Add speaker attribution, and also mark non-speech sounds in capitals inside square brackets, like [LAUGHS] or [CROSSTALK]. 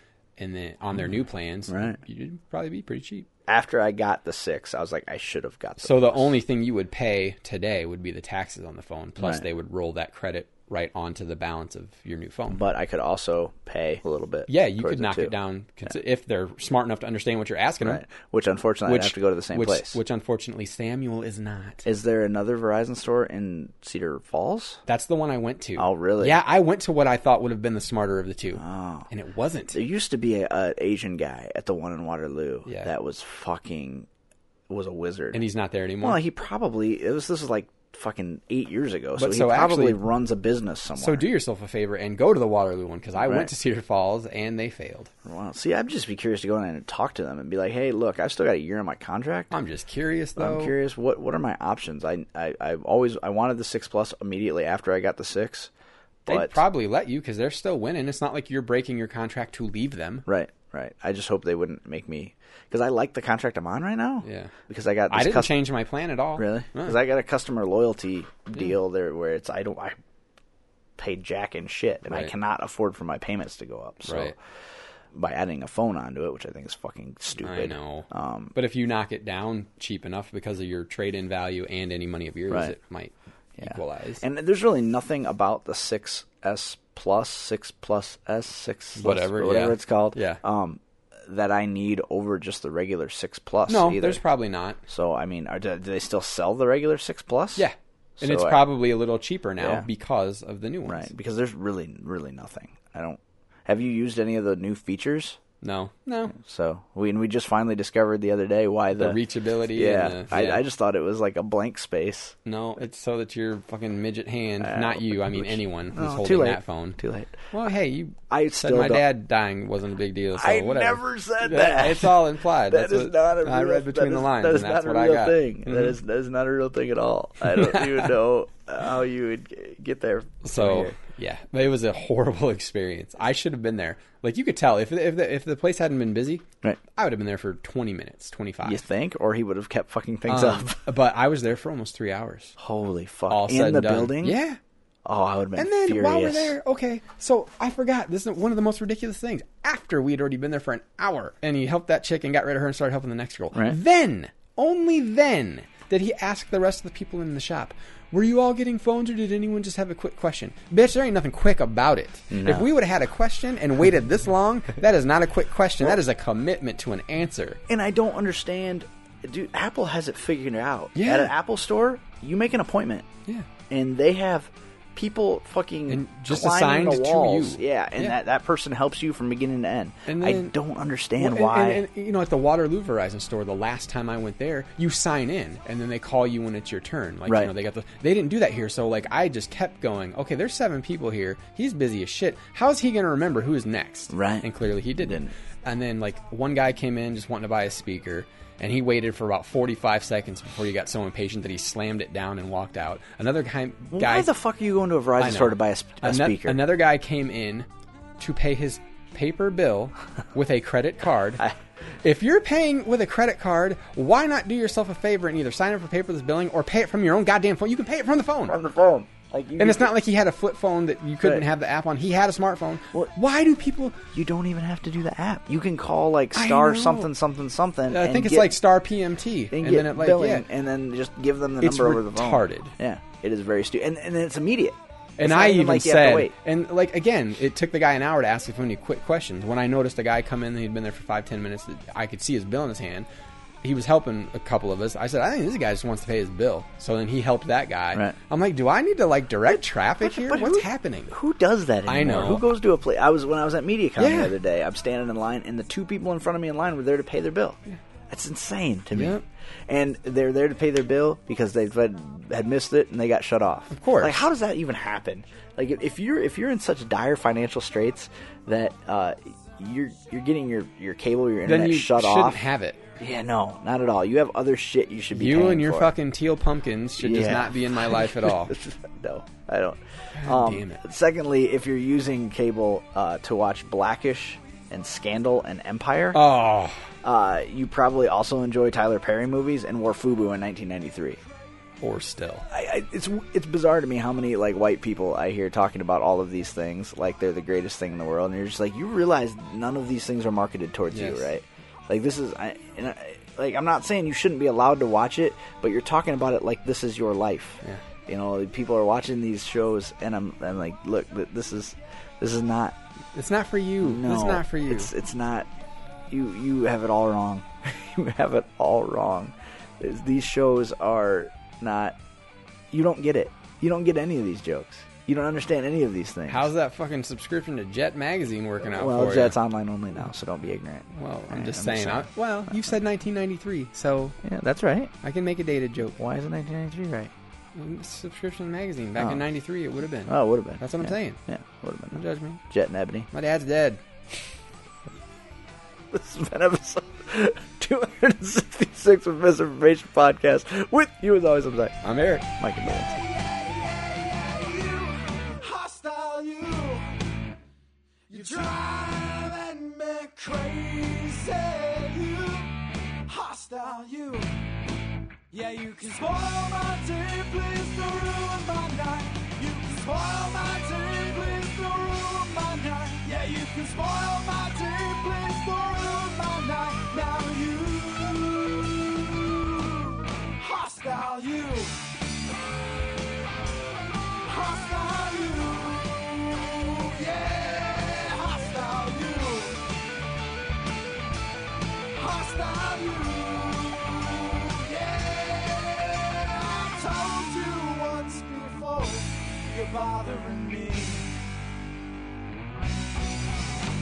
Speaker 1: and then on their new plans,
Speaker 2: Mm-hmm. Right.
Speaker 1: you'd probably be pretty cheap.
Speaker 2: After I got the six, I was like, I should have got. The
Speaker 1: So the
Speaker 2: plus.
Speaker 1: only thing you would pay today would be the taxes on the phone, plus
Speaker 2: Right.
Speaker 1: they would roll that credit right onto the balance of your new phone.
Speaker 2: but I could also pay a little bit.
Speaker 1: yeah, you
Speaker 2: towards
Speaker 1: could knock
Speaker 2: two.
Speaker 1: it down consi- if they're smart enough to understand what you're asking
Speaker 2: Right.
Speaker 1: them.
Speaker 2: Which unfortunately,
Speaker 1: Which
Speaker 2: I'd have to go to the same
Speaker 1: which-
Speaker 2: place.
Speaker 1: Which unfortunately Samuel is not.
Speaker 2: is there another Verizon store in Cedar Falls?
Speaker 1: That's the one I went to.
Speaker 2: Oh, really?
Speaker 1: Yeah, I went to what I thought would have been the smarter of the two, oh. and it wasn't.
Speaker 2: There used to be a, a Asian guy at the one in Waterloo
Speaker 1: Yeah.
Speaker 2: that was fucking was a wizard.
Speaker 1: And he's not there anymore.
Speaker 2: well, he probably it was. This was like fucking eight years ago, so
Speaker 1: But
Speaker 2: he
Speaker 1: so
Speaker 2: probably
Speaker 1: actually-
Speaker 2: runs a business somewhere.
Speaker 1: so do yourself a favor and go to the Waterloo one because I
Speaker 2: Right.
Speaker 1: went to Cedar Falls and they failed.
Speaker 2: Wow. See, I'd just be curious to go in and talk to them and be like, "Hey, look, I've still got a year on my contract.
Speaker 1: I'm just curious though.
Speaker 2: I'm curious what what are my options? I I I've always I wanted the six plus immediately after I got the six,
Speaker 1: They'd
Speaker 2: but
Speaker 1: probably let you because they're still winning. It's not like you're breaking your contract to leave them.
Speaker 2: right, right. I just hope they wouldn't make me because I like the contract I'm on right now.
Speaker 1: Yeah.
Speaker 2: because I got this
Speaker 1: I didn't
Speaker 2: cus-
Speaker 1: change my plan at all.
Speaker 2: really
Speaker 1: Uh,
Speaker 2: because I got a customer loyalty deal there where it's I don't I pay jack and shit and I
Speaker 1: Right.
Speaker 2: cannot afford for my payments to go up. So
Speaker 1: Right.
Speaker 2: by adding a phone onto it, which I think is fucking stupid.
Speaker 1: I know.
Speaker 2: um,
Speaker 1: but if you knock it down cheap enough because of your trade in value and any money of yours,
Speaker 2: Right.
Speaker 1: it might
Speaker 2: Yeah.
Speaker 1: equalize.
Speaker 2: And there's really nothing about the 6S plus, 6 plus S, 6 plus,
Speaker 1: Whatever,
Speaker 2: or whatever
Speaker 1: yeah.
Speaker 2: it's called,
Speaker 1: Yeah.
Speaker 2: um, that I need over just the regular 6 plus
Speaker 1: no,
Speaker 2: either.
Speaker 1: there's probably not.
Speaker 2: so, I mean, are, do do they still sell the regular 6 plus?
Speaker 1: Yeah. And
Speaker 2: So
Speaker 1: it's
Speaker 2: I-
Speaker 1: probably a little cheaper now
Speaker 2: Yeah.
Speaker 1: because of the new ones.
Speaker 2: Right, because there's really, really nothing. I don't. Have you used any of the new features?
Speaker 1: No, no.
Speaker 2: So we and we just finally discovered the other day why the,
Speaker 1: The reachability.
Speaker 2: Yeah,
Speaker 1: and the-
Speaker 2: I, I just thought it was like a blank space.
Speaker 1: no. It's so that your fucking midget hand, not you. I mean anyone who's
Speaker 2: Oh,
Speaker 1: holding
Speaker 2: too late.
Speaker 1: that phone.
Speaker 2: Too late.
Speaker 1: Well, hey, you.
Speaker 2: I
Speaker 1: said
Speaker 2: still
Speaker 1: my
Speaker 2: don't-
Speaker 1: dad dying wasn't a big deal. So
Speaker 2: I
Speaker 1: whatever.
Speaker 2: never said
Speaker 1: Yeah,
Speaker 2: that.
Speaker 1: It's all
Speaker 2: [LAUGHS]
Speaker 1: implied.
Speaker 2: That
Speaker 1: that's
Speaker 2: is
Speaker 1: what
Speaker 2: not a real,
Speaker 1: I read between
Speaker 2: that
Speaker 1: the
Speaker 2: is-
Speaker 1: lines,
Speaker 2: That
Speaker 1: and
Speaker 2: is
Speaker 1: that's
Speaker 2: not
Speaker 1: what
Speaker 2: a
Speaker 1: I
Speaker 2: real
Speaker 1: got. Mm-hmm.
Speaker 2: thing. That is that is not a real thing at all. I
Speaker 1: [LAUGHS]
Speaker 2: don't even know how you would g- get there.
Speaker 1: So yeah, it was a [LAUGHS] horrible experience. I should have been there. Like you could tell if if the, if the place hadn't been busy,
Speaker 2: Right.
Speaker 1: I would have been there for twenty minutes, twenty five.
Speaker 2: you think, or he would have kept fucking things up. [LAUGHS]
Speaker 1: but I was there for almost three hours.
Speaker 2: Holy fuck!
Speaker 1: Um, All said
Speaker 2: In
Speaker 1: and
Speaker 2: the
Speaker 1: done.
Speaker 2: building,
Speaker 1: yeah.
Speaker 2: Oh, I would have been
Speaker 1: And then
Speaker 2: furious.
Speaker 1: while we're there, okay. So I forgot. This is one of the most ridiculous things. After we'd already been there for an hour, and he helped that chick and got rid of her and started helping the next girl.
Speaker 2: Right.
Speaker 1: Then, only then, did he ask the rest of the people in the shop, "Were you all getting phones, or did anyone just have a quick question?" Bitch, there ain't nothing quick about it. If we would have had a question and waited this long, that is not a quick question. that is a commitment to an answer.
Speaker 2: and I don't understand. Dude, Apple has it figured out.
Speaker 1: Yeah.
Speaker 2: At an Apple store, you make an appointment.
Speaker 1: Yeah.
Speaker 2: And they have people fucking
Speaker 1: And just
Speaker 2: climbing the
Speaker 1: assigned to
Speaker 2: walls.
Speaker 1: you.
Speaker 2: Yeah, and
Speaker 1: Yeah.
Speaker 2: That, that person helps you from beginning to end.
Speaker 1: And
Speaker 2: I
Speaker 1: then-
Speaker 2: don't understand
Speaker 1: Well,
Speaker 2: why.
Speaker 1: and- And, and, you know, at the Waterloo Verizon store, the last time I went there, you sign in and then they call you when it's your turn. Like,
Speaker 2: Right.
Speaker 1: you know, they got the they didn't do that here, so like I just kept going. Okay, there's seven people here. He's busy as shit. How is he going to remember who is next?
Speaker 2: Right.
Speaker 1: And clearly he didn't.
Speaker 2: Didn't.
Speaker 1: And then like one guy came in just wanting to buy a speaker. And he waited for about 45 seconds before he got so impatient that he slammed it down and walked out. Another guy, guy
Speaker 2: why the fuck are you going to a
Speaker 1: I
Speaker 2: Verizon
Speaker 1: know.
Speaker 2: store to buy a, sp- a
Speaker 1: Ano-
Speaker 2: speaker?
Speaker 1: Another guy came in to pay his paper bill with a
Speaker 2: [LAUGHS]
Speaker 1: credit card. if you're paying with a credit card, why not do yourself a favor and either sign up for paperless billing or pay it from your own goddamn phone? You can pay it from the phone.
Speaker 2: on the phone. Like you,
Speaker 1: and it's not like he had a flip phone that you couldn't
Speaker 2: Right.
Speaker 1: have the app on. He had a smartphone.
Speaker 2: Well-
Speaker 1: Why do people?
Speaker 2: you don't even have to do the app. You can call like
Speaker 1: I
Speaker 2: star
Speaker 1: know.
Speaker 2: something something something.
Speaker 1: I
Speaker 2: and
Speaker 1: think it's
Speaker 2: get-
Speaker 1: like Star PMT,
Speaker 2: and,
Speaker 1: and,
Speaker 2: get
Speaker 1: then it like
Speaker 2: billing,
Speaker 1: yeah.
Speaker 2: and then just give them the
Speaker 1: It's
Speaker 2: number over the phone.
Speaker 1: retarded.
Speaker 2: Yeah, it is very stupid, and, and it's immediate. It's
Speaker 1: And
Speaker 2: not
Speaker 1: I even
Speaker 2: like you have to
Speaker 1: said,
Speaker 2: wait.
Speaker 1: and like again, it took the guy an hour to ask if any quick questions. When I noticed a guy come in, he'd been there for five, ten minutes. that I could see his bill in his hand. He was helping a couple of us. I said, I think this guy just wants to pay his bill. So then he helped that guy.
Speaker 2: Right.
Speaker 1: I'm like, do I need to like direct traffic
Speaker 2: But-
Speaker 1: here?
Speaker 2: but
Speaker 1: What's
Speaker 2: who-
Speaker 1: happening?
Speaker 2: Who does that? Anymore?
Speaker 1: I know.
Speaker 2: Who goes to a place? I was when I was at MediaCon
Speaker 1: Yeah.
Speaker 2: the other day. I'm standing in line, and the two people in front of me in line were there to pay their bill. That's insane to me.
Speaker 1: Yeah.
Speaker 2: And they're there to pay their bill because they had, had missed it and they got shut off. Of
Speaker 1: course.
Speaker 2: Like, how does that even happen? Like, if- if you're if you're in such dire financial straits that uh, you're you're getting your your cable, your internet
Speaker 1: Then you
Speaker 2: shut
Speaker 1: shouldn't
Speaker 2: off.
Speaker 1: have it.
Speaker 2: Yeah, no, not at all. You have other shit you should be.
Speaker 1: You
Speaker 2: paying
Speaker 1: and your
Speaker 2: for. [LAUGHS]
Speaker 1: fucking teal pumpkins should just
Speaker 2: Yeah.
Speaker 1: not be in my life at
Speaker 2: [LAUGHS]
Speaker 1: all.
Speaker 2: no, I don't. Um,
Speaker 1: God damn it.
Speaker 2: Secondly, if you're using cable uh, to watch Blackish and Scandal and Empire,
Speaker 1: oh,
Speaker 2: uh, you probably also enjoy Tyler Perry movies and War Fubu in 1993.
Speaker 1: or still.
Speaker 2: I, I, it's it's bizarre to me how many like white people I hear talking about all of these things like they're the greatest thing in the world, and you're just like you realize none of these things are marketed towards
Speaker 1: Yes.
Speaker 2: you, right? Like this is, I, and I, like I'm not saying you shouldn't be allowed to watch it, but you're talking about it like this is your life.
Speaker 1: Yeah.
Speaker 2: You know, people are watching these shows, and I'm I'm like, look, th- this is this is not
Speaker 1: It's not for you.
Speaker 2: no,
Speaker 1: it's not for you.
Speaker 2: It's it's not. You you have it all wrong. [LAUGHS] you have it all wrong. It's- These shows are not. You don't get it. You don't get any of these jokes. You don't understand any of these things.
Speaker 1: How's that fucking subscription to Jet Magazine working out
Speaker 2: well,
Speaker 1: for
Speaker 2: Jet's
Speaker 1: you?
Speaker 2: online only now, so don't be ignorant.
Speaker 1: Well,
Speaker 2: Yeah,
Speaker 1: I'm just saying. I, well, you said 1993, so
Speaker 2: yeah, that's right.
Speaker 1: I can make a dated joke.
Speaker 2: Why is it 1993 right?
Speaker 1: Subscription magazine back
Speaker 2: Oh.
Speaker 1: in '93, it would have been.
Speaker 2: Oh, it would have been.
Speaker 1: That's what I'm
Speaker 2: Yeah.
Speaker 1: saying.
Speaker 2: Yeah, would have
Speaker 1: Don't
Speaker 2: been.
Speaker 1: judge me.
Speaker 2: Jet and Ebony. [LAUGHS]
Speaker 1: My dad's dead.
Speaker 2: This has been episode [LAUGHS] 266 of Misinformation Podcast. With you as always, I'm Zach.
Speaker 1: I'm Eric.
Speaker 2: Mike and Lance.
Speaker 3: hostile you. You're driving me crazy. You hostile you. Yeah, you can spoil my day, please don't ruin my night. You can spoil my day, please don't ruin my night. Yeah, you can spoil my day, please don't ruin my night. Now you hostile you. Hostile you, yeah, hostile you, hostile you, yeah. I told you once before, you're bothering me.